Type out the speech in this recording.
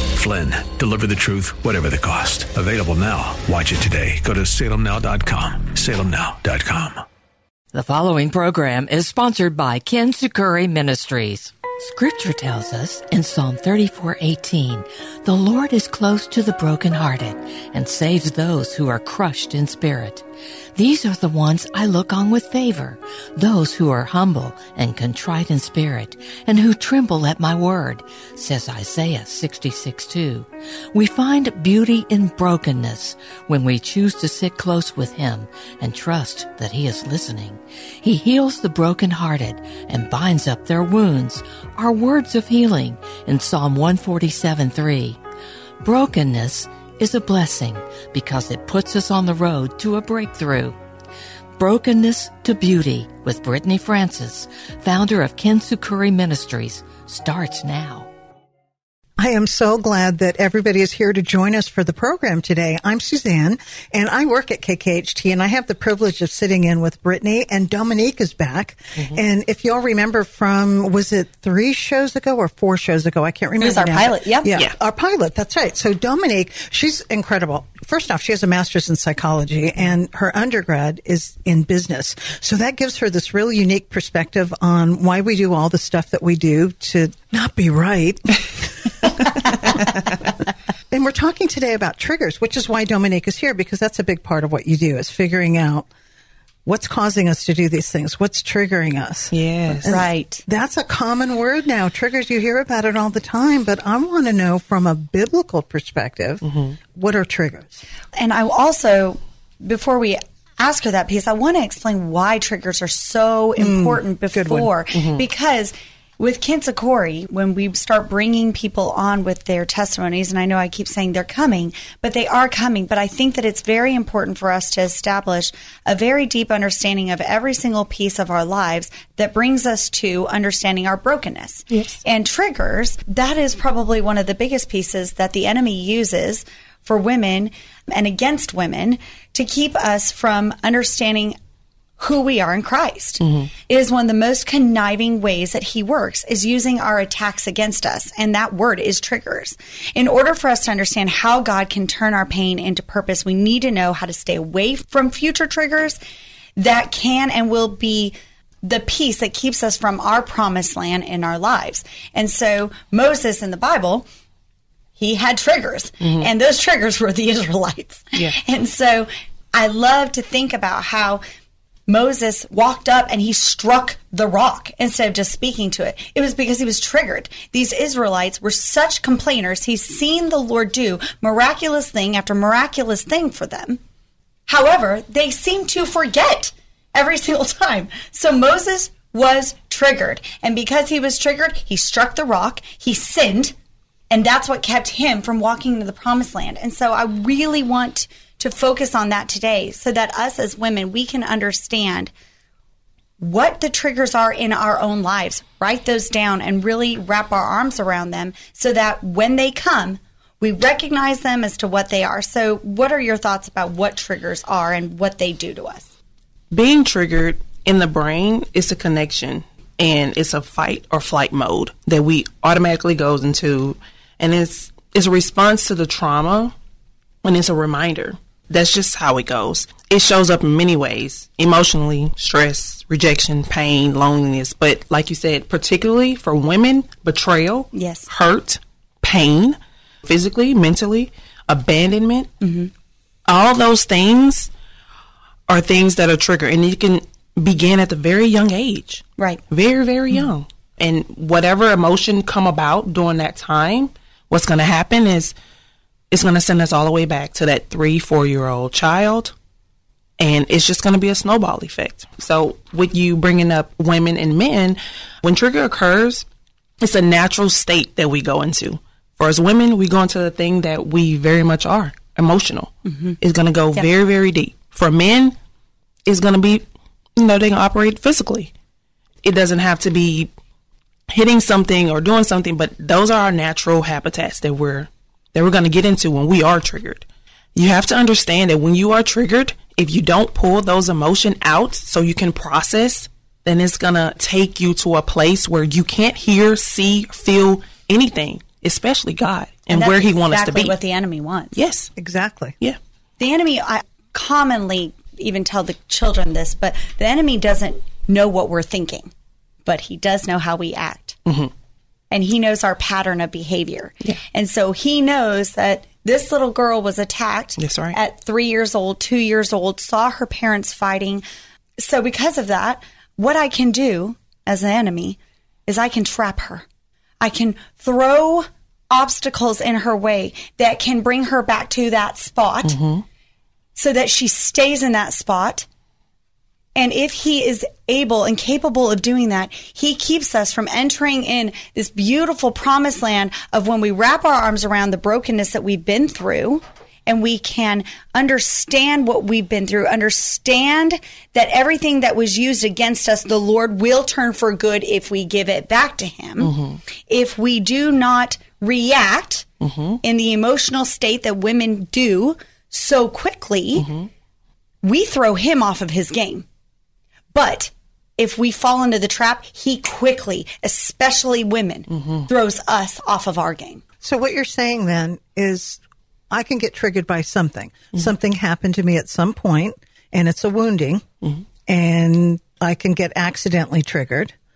Flynn, deliver the truth, whatever the cost. Available now. Watch it today. Go to salemnow.com. Salemnow.com. The following program is sponsored by Kintsukuroi Ministries. Scripture tells us in Psalm 34:18, "The Lord is close to the brokenhearted and saves those who are crushed in spirit." These are the ones I look on with favor, those who are humble and contrite in spirit, and who tremble at my word, says Isaiah 66 2. We find beauty in brokenness when we choose to sit close with him and trust that he is listening. He heals the brokenhearted and binds up their wounds, are words of healing in Psalm 147 3. Brokenness is a blessing because it puts us on the road to a breakthrough. Brokenness to Beauty with Brittany Francis, founder of Kintsukuroi Ministries, starts now. I am so glad that everybody is here to join us for the program today. I'm Suzanne and I work at KKHT and I have the privilege of sitting in with Brittany and Dominique is back. Mm-hmm. And if y'all remember from, was it three shows ago or four shows ago? I can't remember. It was our now. pilot. Yep. Yeah, yeah. Our pilot. That's right. So Dominique, she's incredible. First off, she has a master's in psychology and her undergrad is in business. So that gives her this real unique perspective on why we do all the stuff that we do to not be right. and we're talking today about triggers, which is why Dominique is here because that's a big part of what you do is figuring out what's causing us to do these things, what's triggering us. Yes. And right. That's a common word now. Triggers, you hear about it all the time, but I want to know from a biblical perspective, mm-hmm. what are triggers? And I also, before we ask her that piece, I want to explain why triggers are so mm, important mm, before, mm-hmm. because with Kintsukuroi, when we start bringing people on with their testimonies, and I know I keep saying they're coming, but they are coming. But I think that it's very important for us to establish a very deep understanding of every single piece of our lives that brings us to understanding our brokenness. Yes. And triggers, that is probably one of the biggest pieces that the enemy uses for women and against women to keep us from understanding who we are in Christ. Mm-hmm. It is one of the most conniving ways that he works is using our attacks against us. And that word is triggers. In order for us to understand how God can turn our pain into purpose, we need to know how to stay away from future triggers that can and will be the peace that keeps us from our promised land in our lives. And so Moses in the Bible, he had triggers mm-hmm. and those triggers were the Israelites. Yeah. And so I love to think about how Moses walked up and he struck the rock instead of just speaking to it. It was because he was triggered. These Israelites were such complainers. He's seen the Lord do miraculous thing after miraculous thing for them. However, they seem to forget every single time. So Moses was triggered. And because he was triggered, he struck the rock, he sinned, and that's what kept him from walking into the promised land. And so I really want to focus on that today so that us as women, we can understand what the triggers are in our own lives, write those down and really wrap our arms around them so that when they come, we recognize them as to what they are. So, what are your thoughts about what triggers are and what they do to us? Being triggered in the brain is a connection and it's a fight or flight mode that we automatically goes into and it's it's a response to the trauma and it's a reminder that's just how it goes. It shows up in many ways emotionally, stress, rejection, pain, loneliness. But like you said, particularly for women, betrayal, yes, hurt, pain, physically, mentally, abandonment. Mm-hmm. All those things are things that are triggered. And you can begin at the very young age. Right. Very, very mm-hmm. young. And whatever emotion come about during that time, what's going to happen is it's going to send us all the way back to that three, four year old child. And it's just going to be a snowball effect. So, with you bringing up women and men, when trigger occurs, it's a natural state that we go into. For as women, we go into the thing that we very much are emotional. Mm-hmm. It's going to go yep. very, very deep. For men, it's going to be you know, they can operate physically. It doesn't have to be hitting something or doing something, but those are our natural habitats that we're that we're going to get into when we are triggered. You have to understand that when you are triggered, if you don't pull those emotion out so you can process, then it's going to take you to a place where you can't hear, see, feel anything, especially God and, that's where he wants us to exactly be. what the enemy wants. yes. Exactly. Yeah. The enemy, I commonly even tell the children this, but the enemy doesn't know what we're thinking, but he does know how we act. Mm-hmm. And he knows our pattern of behavior. And so he knows that this little girl was attacked That's right. at three years old, two years old, saw her parents fighting. So because of that, what I can do as an enemy is I can trap her. I can throw obstacles in her way that can bring her back to that spot mm-hmm. so that she stays in that spot. And if he is able and capable of doing that, he keeps us from entering in this beautiful promised land of when we wrap our arms around the brokenness that we've been through and we can understand what we've been through, understand that everything that was used against us, the Lord will turn for good if we give it back to him. Mm-hmm. If we do not react mm-hmm. in the emotional state that women do so quickly, mm-hmm. we throw him off of his game. But if we fall into the trap, he quickly, especially women, throws us off of our game. So what you're saying then is I can get triggered by something. Something happened to me at some point and it's a wounding and I can get accidentally triggered